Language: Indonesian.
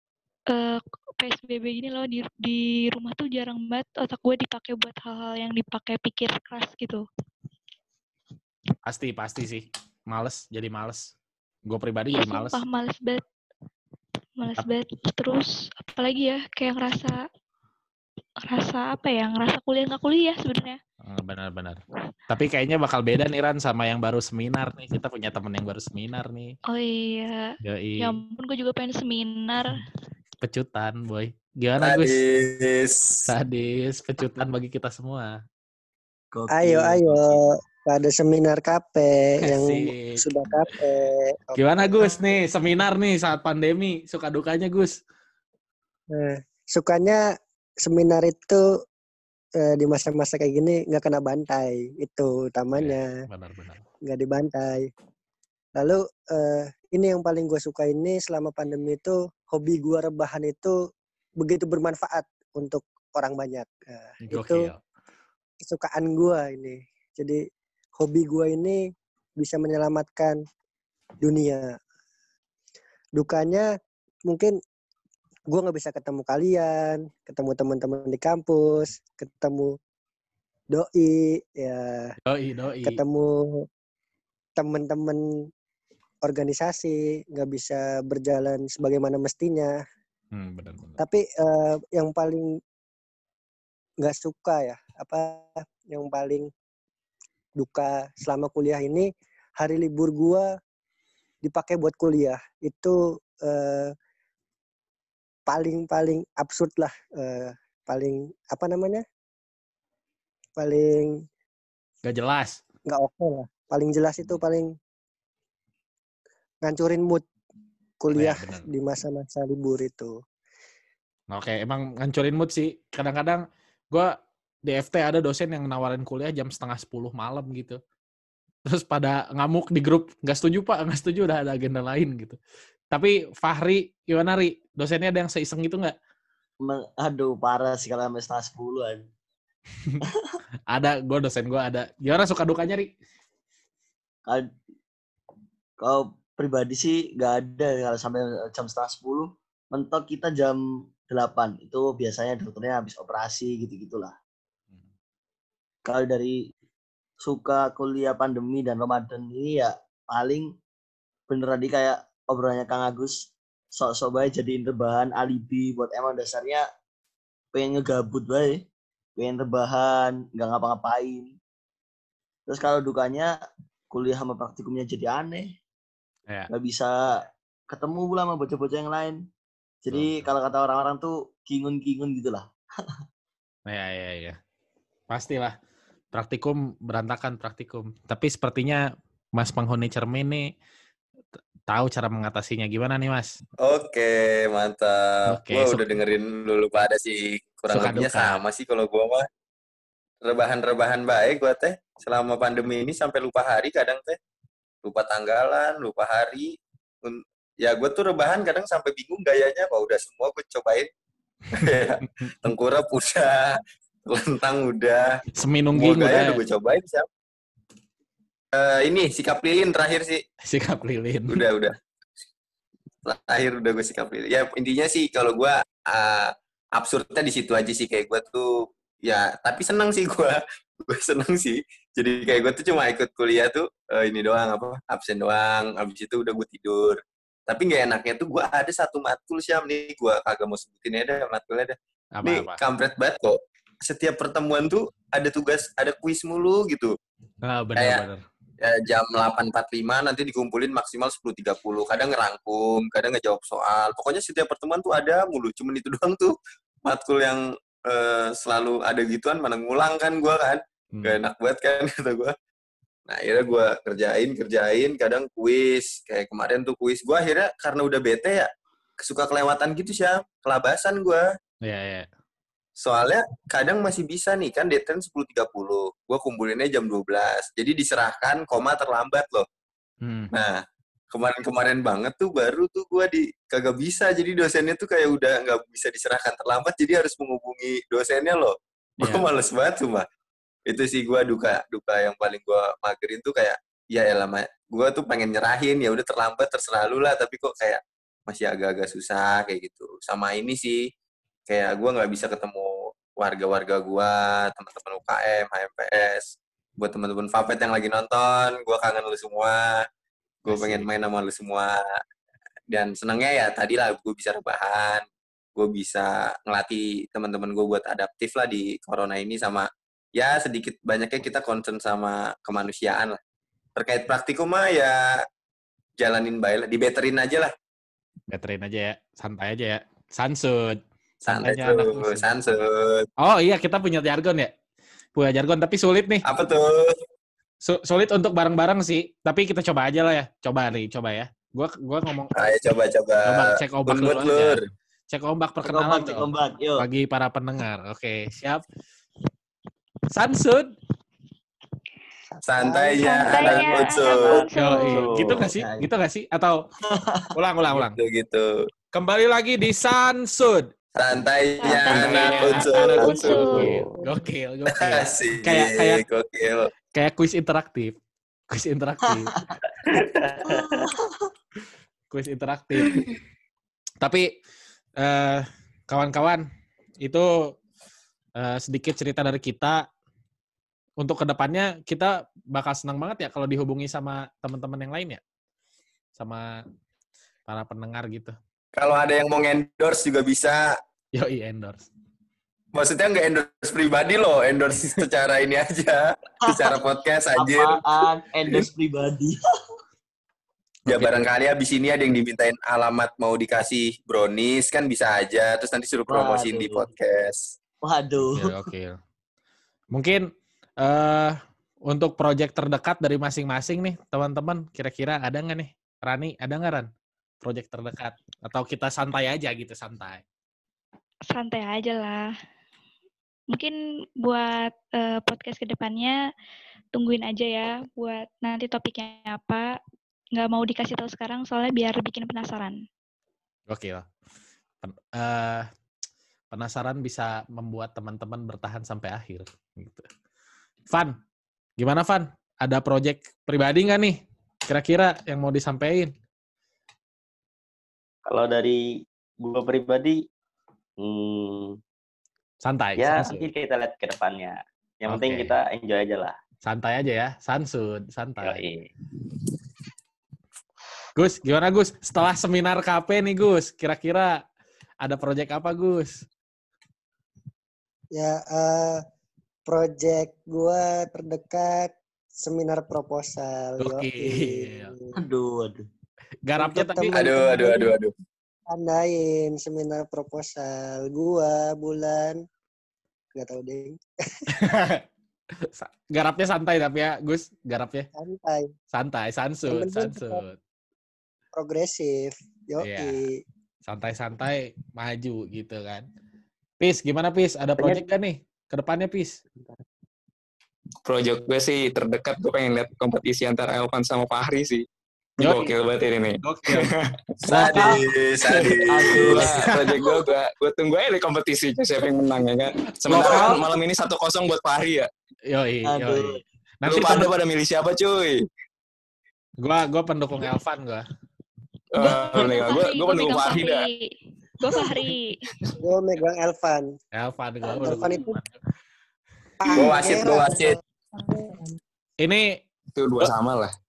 eh, PSBB gini loh di di rumah tuh jarang banget otak gue dipakai buat hal-hal yang dipakai pikir keras gitu Pasti pasti sih. Males, jadi males. Gue pribadi jadi males. Sumpah males banget. Males banget. Terus apalagi ya kayak ngerasa ngerasa apa ya? Ngerasa kuliah nggak kuliah sebenarnya. Eh, Benar-benar. Tapi kayaknya bakal beda nih Ran sama yang baru seminar nih. Kita punya temen yang baru seminar nih. Oh iya. Yoi. Ya ampun gue juga pengen seminar. Pecutan, boy. Gimana Gus? Sadis. Sadis, pecutan bagi kita semua. Gokil. Ayo, ayo. Pada seminar KP yang sudah KP. Gimana Gus nih, seminar nih saat pandemi, suka dukanya Gus? Nah, sukanya seminar itu eh, di masa-masa kayak gini nggak kena bantai. Itu utamanya. Benar-benar. nggak dibantai. Lalu eh, ini yang paling gue suka ini selama pandemi itu hobi gue rebahan itu begitu bermanfaat untuk orang banyak. Nah, itu kesukaan gue ini. Jadi hobi gue ini bisa menyelamatkan dunia. Dukanya mungkin gue nggak bisa ketemu kalian, ketemu teman-teman di kampus, ketemu doi, ya Doi, doi. ketemu teman-teman organisasi nggak bisa berjalan sebagaimana mestinya Hmm, benar-benar. tapi eh, yang paling nggak suka ya apa yang paling duka selama kuliah ini hari libur gua dipakai buat kuliah itu eh, paling paling absurd lah eh, paling apa namanya paling Gak jelas. nggak oke lah. Paling jelas itu paling ngancurin mood kuliah benar. di masa-masa libur itu. Oke, emang ngancurin mood sih. Kadang-kadang gua di FT ada dosen yang nawarin kuliah jam setengah 10 malam gitu. Terus pada ngamuk di grup, nggak setuju pak, nggak setuju udah ada agenda lain gitu. Tapi Fahri, gimana Ri? Dosennya ada yang seiseng gitu nggak? Aduh, parah sih kalau sampai setengah sepuluhan. Ada, gue dosen gue ada. Gimana suka dukanya Ri? Kalau kalau pribadi sih nggak ada kalau sampai jam setengah sepuluh. Mentok kita jam 8 itu biasanya dokternya habis operasi gitu-gitulah. Kalau dari suka kuliah pandemi dan Ramadan ini ya paling bener tadi kayak obrolannya Kang Agus sok-sok baik jadiin rebahan alibi buat emang dasarnya pengen ngegabut baik pengen rebahan nggak ngapa-ngapain terus kalau dukanya kuliah sama praktikumnya jadi aneh Ya. nggak bisa ketemu pula sama bocah-bocah yang lain jadi Betul. kalau kata orang-orang tuh kingun-kingun gitu lah Ya, ya, ya. Pastilah. Praktikum berantakan praktikum. Tapi sepertinya Mas penghuni cermin nih tahu cara mengatasinya gimana nih Mas? Oke, mantap. Oke, Gua udah dengerin dulu pada sih. Kurang Suka lebihnya duka. sama sih kalau gua mah. Rebahan-rebahan baik gua teh. Selama pandemi ini sampai lupa hari kadang teh. Lupa tanggalan, lupa hari. Ya gue tuh rebahan kadang sampai bingung gayanya. Apa udah semua gue cobain. Tengkurap udah. Lentang udah. Gaya udah udah gue cobain siap. Eh, ini sikap lilin terakhir sih. sikap lilin. udah udah terakhir udah gue sikap lilin. ya intinya sih kalau gue uh, absurdnya di situ aja sih kayak gue tuh ya tapi seneng sih gue gue seneng sih jadi kayak gue tuh cuma ikut kuliah tuh eh, ini doang apa absen doang abis itu udah gue tidur tapi nggak enaknya tuh gue ada satu matkul siam nih gue kagak mau sebutin deh matkulnya deh Apa nih apa? kampret banget kok setiap pertemuan tuh ada tugas ada kuis mulu gitu Ah, kayak- benar-benar. Ya, jam 8.45 nanti dikumpulin maksimal 10.30 kadang ngerangkum kadang ngejawab soal. Pokoknya setiap pertemuan tuh ada mulu. Cuman itu doang tuh matkul yang eh, selalu ada gituan mana ngulang kan gua kan. Hmm. gak enak banget kan kata gua. Nah akhirnya gua kerjain kerjain kadang kuis. Kayak kemarin tuh kuis. Gua akhirnya karena udah bete ya suka kelewatan gitu sih kelabasan gua. Iya, iya. Soalnya kadang masih bisa nih kan deadline 10.30. Gua kumpulinnya jam 12. Jadi diserahkan koma terlambat loh. Hmm. Nah, kemarin-kemarin banget tuh baru tuh gua di kagak bisa. Jadi dosennya tuh kayak udah nggak bisa diserahkan terlambat. Jadi harus menghubungi dosennya loh. Gua Iya. males banget cuma. Itu sih gua duka duka yang paling gua magerin tuh kayak ya elah Ma. gua tuh pengen nyerahin ya udah terlambat terserah lu lah tapi kok kayak masih agak-agak susah kayak gitu. Sama ini sih kayak gua nggak bisa ketemu warga-warga gua, teman-teman UKM, HMPS, buat teman-teman Fapet yang lagi nonton, gua kangen lu semua. Gue pengen main sama lu semua. Dan senangnya ya tadi lah gue bisa rebahan, gue bisa ngelatih teman-teman gue buat adaptif lah di corona ini sama ya sedikit banyaknya kita concern sama kemanusiaan lah. Terkait praktikum mah ya jalanin baik lah, dibetterin aja lah. Beterin aja ya, santai aja ya. Sansud. Santai tuh, sansut. Oh iya, kita punya jargon ya. Punya jargon, tapi sulit nih. Apa tuh? Su- sulit untuk bareng-bareng sih. Tapi kita coba aja lah ya. Coba nih, coba ya. Gua gua ngomong Ayo coba-coba. coba cek ombak dulu lur. aja. Cek ombak Cek perkenalan ombak, cek ombak. Yuk. bagi para pendengar. Oke, siap. Sansud. Santainya Santainya anak. Yoi. Betul. Gitu gak sih? Gitu gak sih? Atau ulang, ulang, ulang. Gitu gitu. Kembali lagi di Sansud. Santainya anak unsur. anak unsur. Gokil, gokil, gokil. Asik. Kayak- kayak- gokil. Kayak kuis interaktif. Kuis interaktif. kuis interaktif. Tapi eh, kawan-kawan, itu eh, sedikit cerita dari kita. Untuk ke depannya kita bakal senang banget ya kalau dihubungi sama teman-teman yang lain ya, sama para pendengar gitu. Kalau ada yang mau endorse juga bisa. Yoi endorse. Maksudnya nggak endorse pribadi loh, endorse secara ini aja, secara podcast anjir. Apaan? Endorse pribadi. Ya Oke. barangkali abis ini ada yang dimintain alamat mau dikasih brownies kan bisa aja, terus nanti suruh promosiin di Waduh. podcast. Waduh. Oke, oke. Mungkin eh untuk proyek terdekat dari masing-masing nih, teman-teman, kira-kira ada nggak nih? Rani, ada nggak Ran? Proyek terdekat? Atau kita santai aja gitu, santai? santai aja lah. Mungkin buat eh, podcast ke depannya tungguin aja ya buat nanti topiknya apa. Nggak mau dikasih tahu sekarang soalnya biar bikin penasaran. Oke lah. Pen- eh, penasaran bisa membuat teman-teman bertahan sampai akhir. Gitu. Van, gimana Van? Ada proyek pribadi nggak nih? Kira-kira yang mau disampaikan? Kalau dari gue pribadi, hmm, Santai, ya nanti kita lihat ke depannya. Yang penting Oke. kita enjoy aja lah. Santai aja ya, sansud, santai. Yoi. Gus, gimana Gus? Setelah seminar KP nih Gus, kira-kira ada proyek apa Gus? Ya, eh project gua terdekat seminar proposal. Gokil. Yoi. Aduh, aduh. Garapnya tapi Aduh, aduh, aduh, aduh. Tandain seminar proposal gua bulan nggak tahu deh garapnya santai tapi ya Gus, garapnya santai santai, sansut, sansut. progresif. Yo, Iya. santai-santai maju gitu kan. Pis, gimana Pis? Ada project gak nih ke depannya Pis? Project gue sih terdekat gue pengen lihat kompetisi antara Elvan sama Fahri sih. Gokil banget ini nih. Gokil. Sadis, sadis. Gua, project gue, gue, gue tunggu aja di kompetisinya siapa yang menang ya kan. Sementara Lokal. malam ini 1-0 buat Fahri ya. Yoi, Aduh. yoi. Nanti Lu pada pada milih siapa cuy? gua gua pendukung Elvan gua. Uh, gue gue pendukung Fahri dah. Gue Fahri. Gue megang Elvan. Elvan gua. Elvan itu. Gue wasit, gue wasit. Ini Itu dua sama lah.